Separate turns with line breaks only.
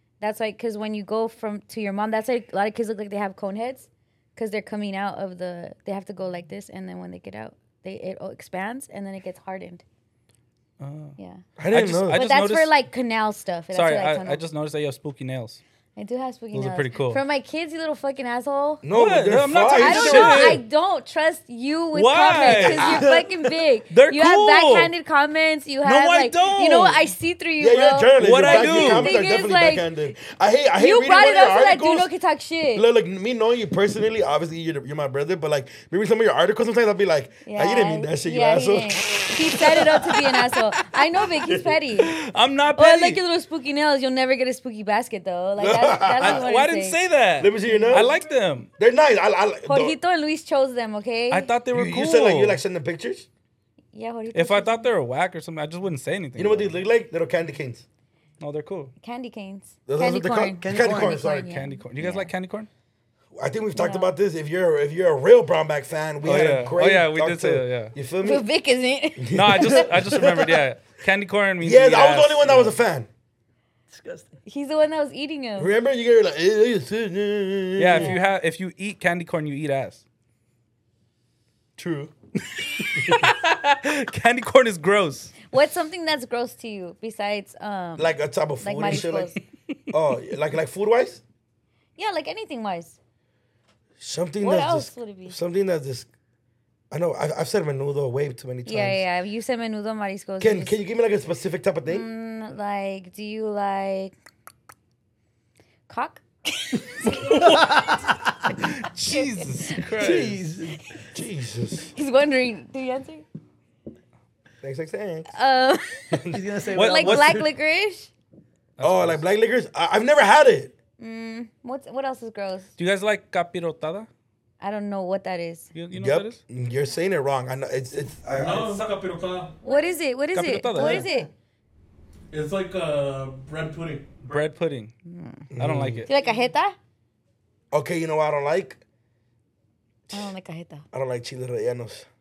That's like because when you go from to your mom, that's like a lot of kids look like they have cone heads because they're coming out of the they have to go like this and then when they get out, they it o- expands and then it gets hardened. yeah,
I didn't
just-
know.
I
but
Oh. just
that's for
noticed-
like canal stuff. That's
Sorry,
for, like,
I,
tunnel.
I just noticed that you have spooky nails.
I do have spooky
Those are
nails.
pretty cool.
For my kids, you little fucking asshole.
No,
What?
but they're
I'm not
fire.
talking
I don't
shit.
know. I don't trust you with
Why?
comments because you're fucking big.
They're
you
cool.
have backhanded comments. You have
I
like you know what? I see through you,
Yeah, you're a
bro.
journalist.
What
Your
I
backhand
do.
Comments are
Thing is,
definitely
like,
backhanded. I hate. I hate
you
reading
brought
one
it
of your
up so that
articles.
dude can talk shit.
Look, look, me knowing you personally, obviously you're, you're my brother, but like maybe some of your articles sometimes I'll be like, "Ah, you didn't mean that shit,
yeah,
you asshole.
he didn't. He set it up to be an asshole. I know, Vic. He's petty.
I'm not
Well, I
petty.
like your little spooky nails. You'll never get a spooky basket though. Like that's, that's
I,
what
well, I didn't say that.
Let me see your nails.
I like them.
They're nice. I, I like.
Jorgito and Luis chose them. Okay.
I thought they
You,
were cool.
you said like you like sending pictures.
Yeah, Jorgito.
if I
chose
thought they were whack or something, I just wouldn't say anything.
You know what
about
these
it.
look like? Little candy canes.
No, they're cool.
candy canes,
That's
candy
what they're called.
corn,
Candy Candy corn, corn, sorry.
yeah.
Candy corn. You guys
Yeah.
like candy corn?
I think we've talked
Yeah.
about this. If you're if you're a real Brownback fan, we
Oh,
had
yeah.
a
Oh,
great.
yeah, we
talk
did say
to-
that, yeah.
You feel
But
me?
Vic isn't.
No, I just I just remembered. Yeah, candy corn means.
Yeah,
eat
I was the only
ass.
one that was a fan.
Disgusting.
He's the one that was eating him.
Remember, you get like, "Eh, eh, eh, eh, eh."
Yeah, if you have if you eat candy corn, you eat ass.
true.
Candy corn is gross.
What's something that's gross to you besides um like,
Like a type of food and shit.
mariscos?
Like, oh, like like food wise,
yeah, like anything wise.
something
What
that's
else
just,
would it be?
something that's just. I know I've, I've said menudo way too many times.
Yeah, yeah, yeah. You said menudo mariscos.
Can
It's
can you give me like a specific type of thing?
Mm. like, do you like cock?
Jesus Christ.
Jeez.
Jesus.
He's wondering. Do you answer?
Thanks, thanks, thanks.
Um,
He's gonna say
What-
what?
like
what's-
black licorice.
oh, like black liquors. I, I've never had it.
What's what else is gross?
Do you guys like capirotada?
I don't know what that is.
You, you know what that
Yep,
is?
Mm, you're saying it wrong. I know it's it's. I,
What is it? What is it?
Capirotada,
What
yeah.
eh?
is it?
It's like uh, bread pudding.
Bread pudding. I don't like it.
Do you like cajeta? I
okay, you know what I don't like?
don't like cajeta.
I don't like chiles rellenos.